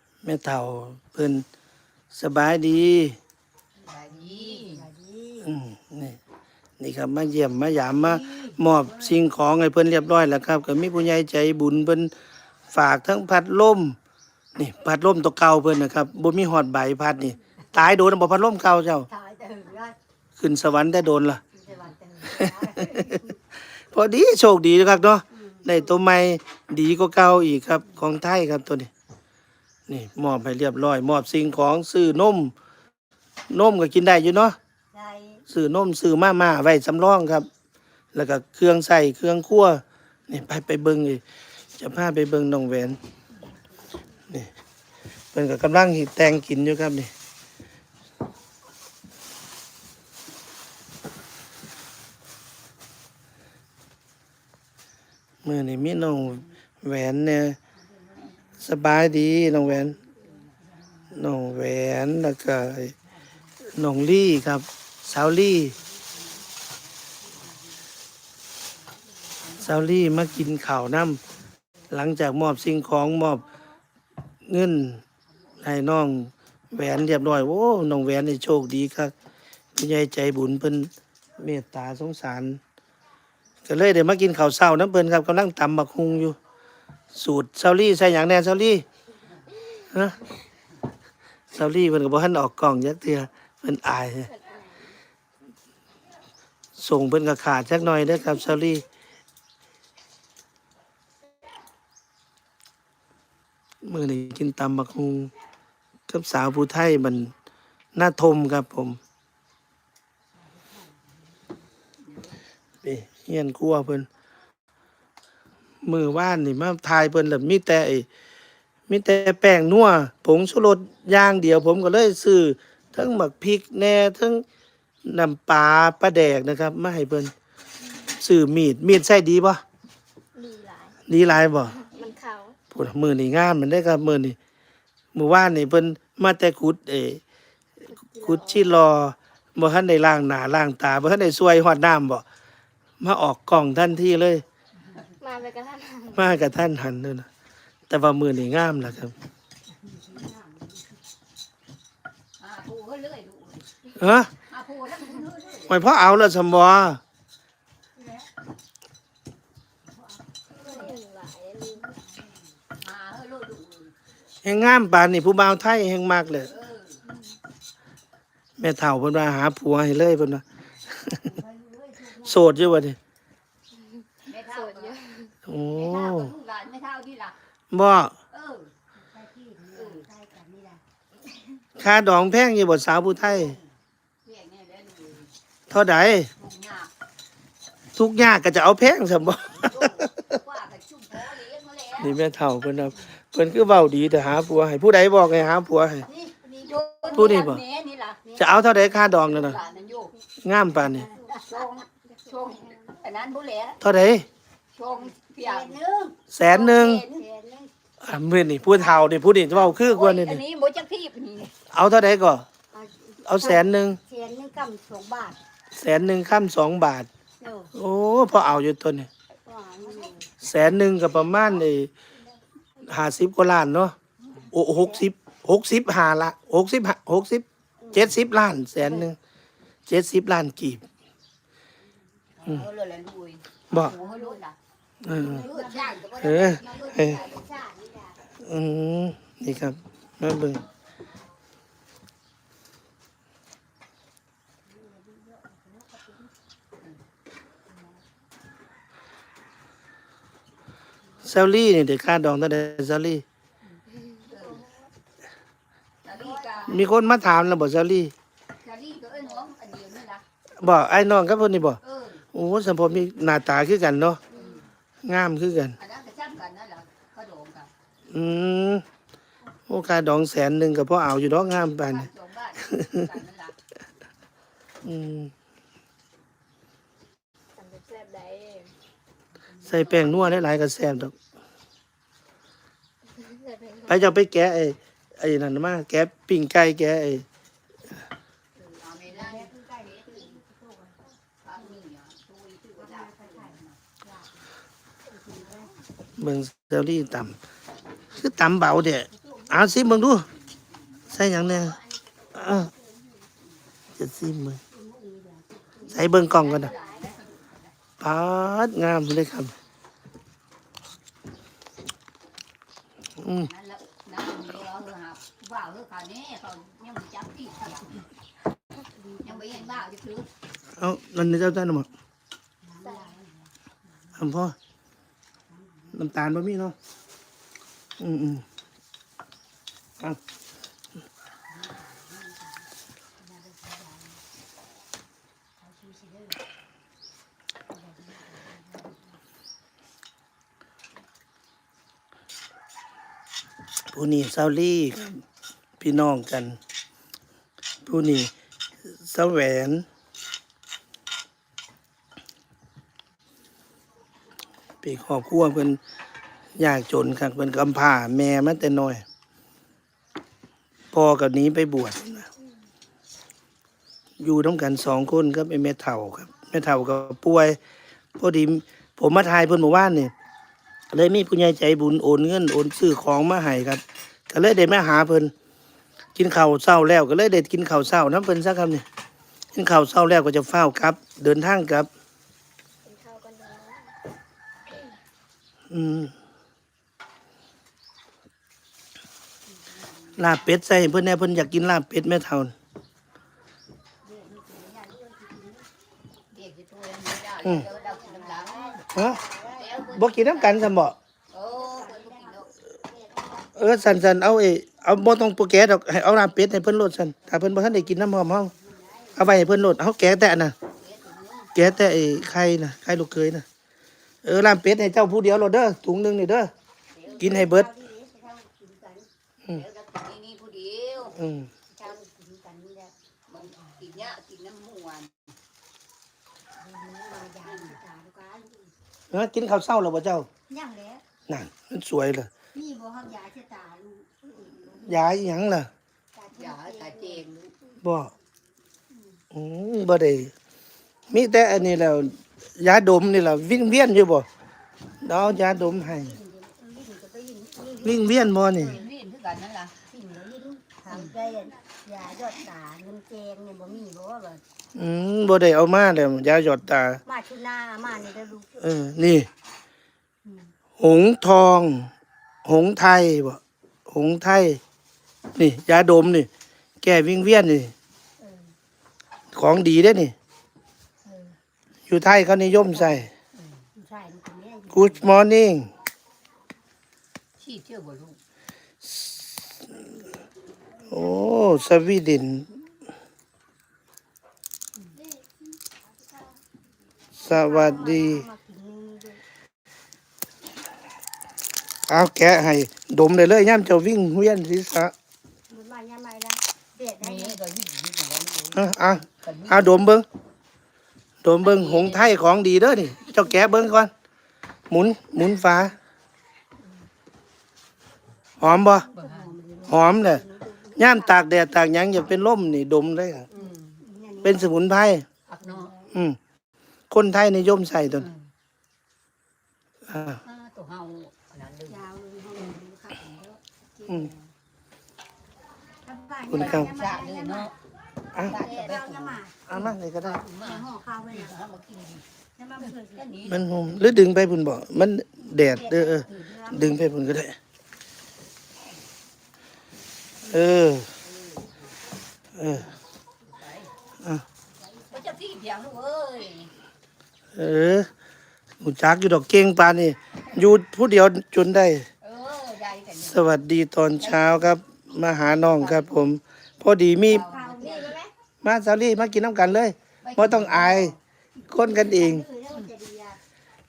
แม่เต่าเพิ่นสบายดีสบายดีอืมนี่นี่ครับมาเยี่ยมมายามมามอบสิ่งของให้เพิ่นเรียบร้อยแล้วครับก็มีผู้ใหญ่ใจบุญเพิ่นฝากทั้งพัดลมนี่พัดลมตัวเก่าเพิ่นนะครับบ่มีฮอดใบพัดนี่ตายโดนบ่พัดลมเก่าเจ้าตายแต่หึงได้ขึ้นสวรรค์ได้โดนล่ะกินแต่วันแต่หึงได้พอดีโชคดีนะครับเนาะ ได้ตัวใหม่ดีกว่าเก่าอีกครับ ของไทยครับตัวนี้ นี่มอบให้เรียบร้อย มอบสิ่งของซื้อนมนมก็กินได้อยู่เนาะได้ซื้อนมซื้อมาม่าไว้สำรองครับ แล้วก็เครื่องใส่เครื่องครัวนี่ไปไปเบิ่งอีกจะพาไปเบิ่งน้องแหวนนี่เพิ่นก็กำลังเฮ็ดแต่งกินอยู่ครับนี่ มื้อนี้มีน้องแหวนเนี่ยสบายดีน้องแหวนน้องแหวนแล้วก็น้องลี่ครับสาวลี่สาวลี่มากินข้าวน้ำหลังจากมอบสิ่งของมอบเงินให้น้องแหวนเรียบร้อยโอ้น้องแหวนนี่โชคดีครับผู้ใหญ่ใจบุญเพิ่นเมตตาสงสาร ก็เลยเดี๋ยวมากินข้าวเช้าน้ำเพิ่นครับกำลังตำบักฮุงอยู่ สูตรสาลี่ใส่อย่างแน่สาลี่ฮะสาลี่เพิ่นก็บ่ทันออกกล้องยักเทื่อเพิ่นอายส่งเพิ่นก็ขาดจักหน่อยเด้อครับซาลี่มื้อนี้กินตำบักฮุงกับสาวผู้ไทยมันหน้าทมครับผมนี่ เฮียนครัวเพิ่นมือว่านนี่มาทายเพิ่นแล้วมีแต่ไอ้มีแต่แป้งนัวผงชูรสอย่างเดียว ผมก็เลยซื้อทั้งหมักพริกแหน่ทั้งน้ำปลาปลาแดกนะครับมาให้เพิ่นซื้อมีดมีดใส่ดีบ่ดีหลายดีหลายบ่มันเขาพูดมือนี่งามมันได้ครับมือนี่มื้อวานนี่เพิ่นมาแต่ขุดเออขุดชิรอบ่ทันได้ล้างหน้าล้างตาบ่ทันได้ซวยฮอดน้ำบ่ มาออกกล้องทันทีเลย มาไปกระทั่งมากับท่านหันเลยนะแต่ว่ามือนี่งามล่ะครับอาผู้ก็เลื่อยดูเอ้ออาผู้แล้วมันเลื่อยเลยไว้พอเอาแล้วสมบ่หนึ่งหลายลืมมาเฮ้ยเลื่อยดูแฮงงามปานนี่ผู้บ่าวไทยแฮงมากเลยเออแม่เฒ่าเพิ่นว่าหาผัวให้เลยเพิ่นว่า โสดอยู่บ่นี่ไม่เท่าสดเยอะโอ้ไม่เท่ากับลูกหลานไม่เท่าที่ละบ่เออใช่ที่นี่ใช่กันนี่แหละค่าดองแพงอยู่บ่สาวผู้ไทยเพียงเนี่ยแล้วดูเท่าใดทุกยากทุกยากก็จะเอาแพงซะบ่ ลูกว่ากับชุ่มพอเลี้ยงมาแล้วนี่แม่เฒ่าเพิ่นว่าเพิ่นคือเว้าดีแต่หาผัวให้ผู้ใดบอกให้หาผัวให้ นี่นี่โยผู้นี่บ่นี่นี่ล่ะนี่จะเอาเท่าใดค่าดองนั่นน่ะหลานนั่นโยงามปานนี่ชง ชงอันนั้นบุแหล่เท่าใดชงเพียงนึงแสนหนึงเสียนึงอะมื้อนี้ผู้เฒ่านี่ผู้นี่เว้าคือกว่านี่อันนี่นี้บ่จักที่นี่เอาเท่าใดก็เอาแสนหนึงเสียนึงกำสองบาทแสนหนึงค่ำสองบาทเนาะโอ้พอเอาอยู่ตัวนี้ว่ามันอยู่แสนหนึงก็ประมาณไอ้50กว่าล้านเนาะโอ้60 60ห้าละ60 60 70ล้านแสนหนึง70ล้านกีบ เออเลยละลุยบ่โอ้โหลุยล่ะเออลุยย่างก็บ่เอได้อเออชาตินี่แหละอืมนี่ครับมาเบิ่งเซลลี่นี่เด็กค่าดองเท่าใดเซลลี่ตาลีกามีคนมาถามแล้วบ่เซลลี่ตาลีก็เอ้ยน้องอันเดียวนี่ล่ะบ่ไอ้น้องกับเพิ่นนี่บ่เออ โอ้สัมพอมีหน้าตาคือกันเนาะงามคือกัน อันนั้นก็ซ้ำกันนั่นล่ะกระโดงกันอืมโอ้ค่าดองแสนหนึงก็พอเอาอยู่ดอกงามปานนี้สองบ้านกันนั่นล่ะอืมทำเป็นแซ่บได้ใส่แป้งนัวหลายๆก็แซ่บดอกแซ่บเป็นไปจะไปแกะไอ้ไอ้นั่นมาแกะปิ้งไก่แกะไอ้ เอาไม่ได้ใกล้ๆนี่ปากนี่อะตัวอีตัวก็ได้ เบิ่งเซลลี่ต่ำคือต่ำเบาเด๋เอาซิเบิ่งดู ใส่อย่างเนี้ยจะซิมเลยใส่เบิ้งกล่องกันนะปาดงามเลยครับอืมเอานั่นเจ้าได้หรือเปล่พ่อ น้ำตาลบะมี่เนาะอืมอืมเอาผู้นี้เซาลี่พี่น้องกัน ผู้นี้เสาแหวน ปีครอบครัวเพิ่นยากจนครับเพิ่นกำพร้าแม่มาแต่น้อยพ่อกับนี้ไปบวชอยู่ต้องกันสองคนครับไอ้แม่เฒ่าครับแม่เฒ่าก็ป่วยพอดีผมมาทายเพิ่นเมื่อวานนี่เลยมีผู้ใหญ่ใจบุญโอนเงินโอนซื้อของมาให้ครับ ก็เลยได้มาหาเพิ่นกินข้าวเช้าแล้วก็เลยได้กินข้าวเช้าน้ำเพิ่นซะครับนี่กินข้าวเช้าแล้วก็จะเฝ้าวกลับ เดินทางกลับ กินข้าวกันเนาะ อืม ลาบเป็ดใส่ให้เพิ่นแหน่เพิ่นอยากกินลาบเป็ดแม่เท่าน่ะเด็กจะตัวยังไม่ได้เดี๋ยวเรากินน้ำหลังฮะเดี๋ยวบ่กินน้ำกันซั่นบ่โอ้เพิ่นบ่กินดอกเออสั่นสั่นเอาเอเอาบ่ต้องโปรแกะดอกให้เอาลาบเป็ดให้เพิ่นโลดสั่นถ้าเพิ่นบ่ทันได้กินน้ำหอมเฮาเอาไว้ให้เพิ่นโลดเฮาแกะแต่อันน่ะ แกะแต่ไอ้ไข่น่ะไข่ลูกเคยน่ะ เออลาบเป็ดให้เจ้าผู้เดียวโลดเด้อถุงหนึงนี่เด้อ กินให้เบิดเดี๋ยวเรากินนี่ผู้เดียวอืมเจ้ากินกันนี่แหละมันกินเนี้ยกินน้ำหวานมายามตาดูกันเออกินข้าวเช้าแล้วบ่เจ้ายังแล้วนั่นมันสวยเลยนี่บ่เฮายาชะตาลูกยายหยังล่ะอย่าให้ตาเจงบ่อืมบ่ได้มีแต่อันนี้แล้ว ยาดมนี่แหละวิ่งเวียนอยู่บ่เดาวยาดมให้วิ่งเวียนบ่นี่เห็นเห็นคือกันนั่นล่ะสิ่งเหล่านี้ลูกทำใจยายอดตาเงินแจงเนี่ยบ่มีบ่ว่าแบบอืมบ่ได้เอามาแล้วยาหยอดตา มาชุนามานี่ได้อลูกเออ นี่ หงส์ทอง หงส์ไทยบ่หงส์ไทย นี่ยาดมนี่ แก้วิ่งเวียนนี่เออของดีเด้อนี่เออ อยู่ไทยเขานิยมใส่ ใช่มันคนนี้ Good morning ชี้เชื่อบ่ลูกโอ้สวีเดนสวัสดี มากินนี่ด้วยเอาแกะให้ ดมได้เลยย่ำเจ้าวิ่งเวียนศีรษะมันมายังไงล่ะเด็ดได้มีไงก็วิ่งวิ่งอย่างนั้นเลยเอาเอากันวิ่งเอาดมเบิ้ง ดมเบิ้งหงไทยของดีเด้อนี่ เจ้าแกะเบิ้งก่อน หมุน หมุนฟ้า หอมบ่เบิ่งหาหอมเลยย่ามตากแดดตากหยังอย่าเป็นล่มนี่ดมได้ค่ะอืมเป็นสมุนไพรอักเนาะอืม คนไทยนิยมใส่ตัวอืนี้มอ่า อ่าตัวเฮาอันนั้นเลยยาวเลยห้องดูครับอืม คุณไปครับชาเลยเนาะ อะชาจะไปเราปลูจะกมาเอามาเลยก็ได้มาห่อข้าวไว้นะหามากินดิจะมาเพื่อนแค่นี้มันหอมหรือดึงไปพุ่นบ่มันแดดเด้อเออ ดึงไปพุ่นก็ได้ เออ เออ ก็จะพี่เพียงลูกเอ้ยเออหูจักอยู่ดอกเก่งปานนี่อยู่ผู้เดียวจนได้ เออยายกันสวัสดีตอนเช้าครับ มาหาน้องครับผม พอดีมี มมาซาลี่มากินน้ำกันเลยไม่ต้องอายคนกันเองคือเราจะดีอะ